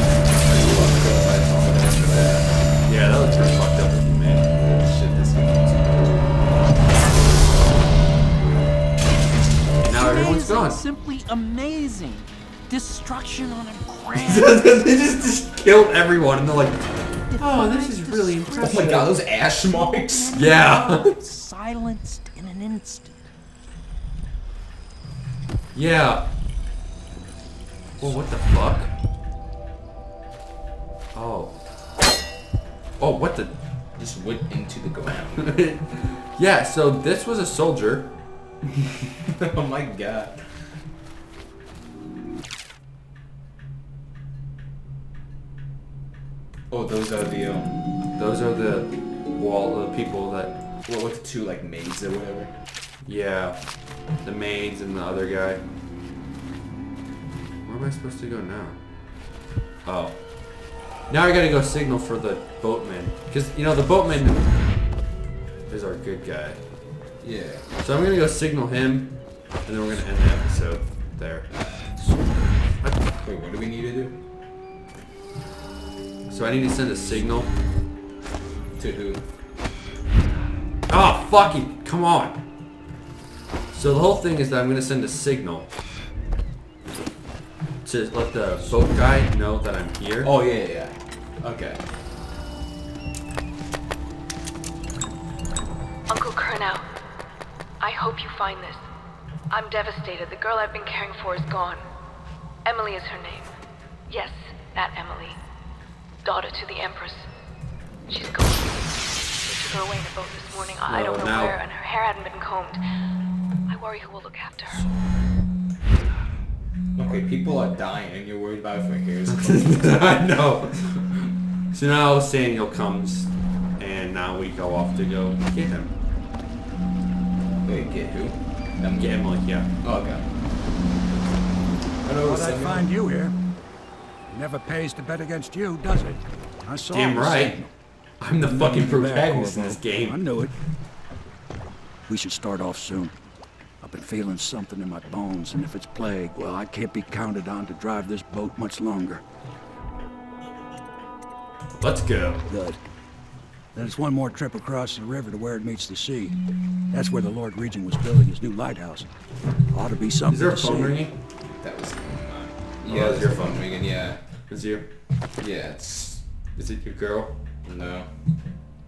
yeah, that looks pretty fucked up you, man. Shit, this And now everyone's Amazing, gone. Simply amazing. Destruction on a grand. they just, just killed everyone, and they're like, "Oh, this is really impressive." Oh my god, those ash marks! Yeah. Silenced in an instant. yeah. Well, what the fuck? Oh. Oh, what the? Just went into the ground. yeah. So this was a soldier. oh my god. Oh, those are the um. Those are the wall the people that. What what's the two like maids or whatever? Yeah. The maids and the other guy. Where am I supposed to go now? Oh. Now I gotta go signal for the boatman. Because, you know, the boatman is our good guy. Yeah. So I'm gonna go signal him, and then we're gonna end the episode there. Wait, what do we need to do? So I need to send a signal. To who? Oh, fuck fucking, come on. So the whole thing is that I'm gonna send a signal to let the boat guy know that I'm here. Oh yeah, yeah. yeah. Okay. Uncle Kurnow, I hope you find this. I'm devastated. The girl I've been caring for is gone. Emily is her name. Yes, that Emily. Daughter to the Empress. She's gone. They took her away in a boat this morning. I I don't know now- where, and her hair hadn't been combed. I worry who will look after her. Okay, people are dying and you're worried about if my hair is I know. So now Samuel comes, and and now we go off to go get him. Wait, get who? Um, get Emily, yeah. Oh, okay. Hello, Thought I'd Samuel. find you here. Never pays to bet against you, does it? I saw Damn right. signal. I'm the Nothing fucking to back protagonist in this game. I knew it. We should start off soon. I've been feeling something in my bones, and if it's plague, well, I can't be counted on to drive this boat much longer. Let's go. Good. Then it's one more trip across the river to where it meets the sea. That's where the Lord Regent was building his new lighthouse. Ought to be something Is there a phone ringing? That was. Uh, Oh, yeah, it's there's your phone phone. ringing. Yeah. Is you? Yeah, it's Is it your girl? no.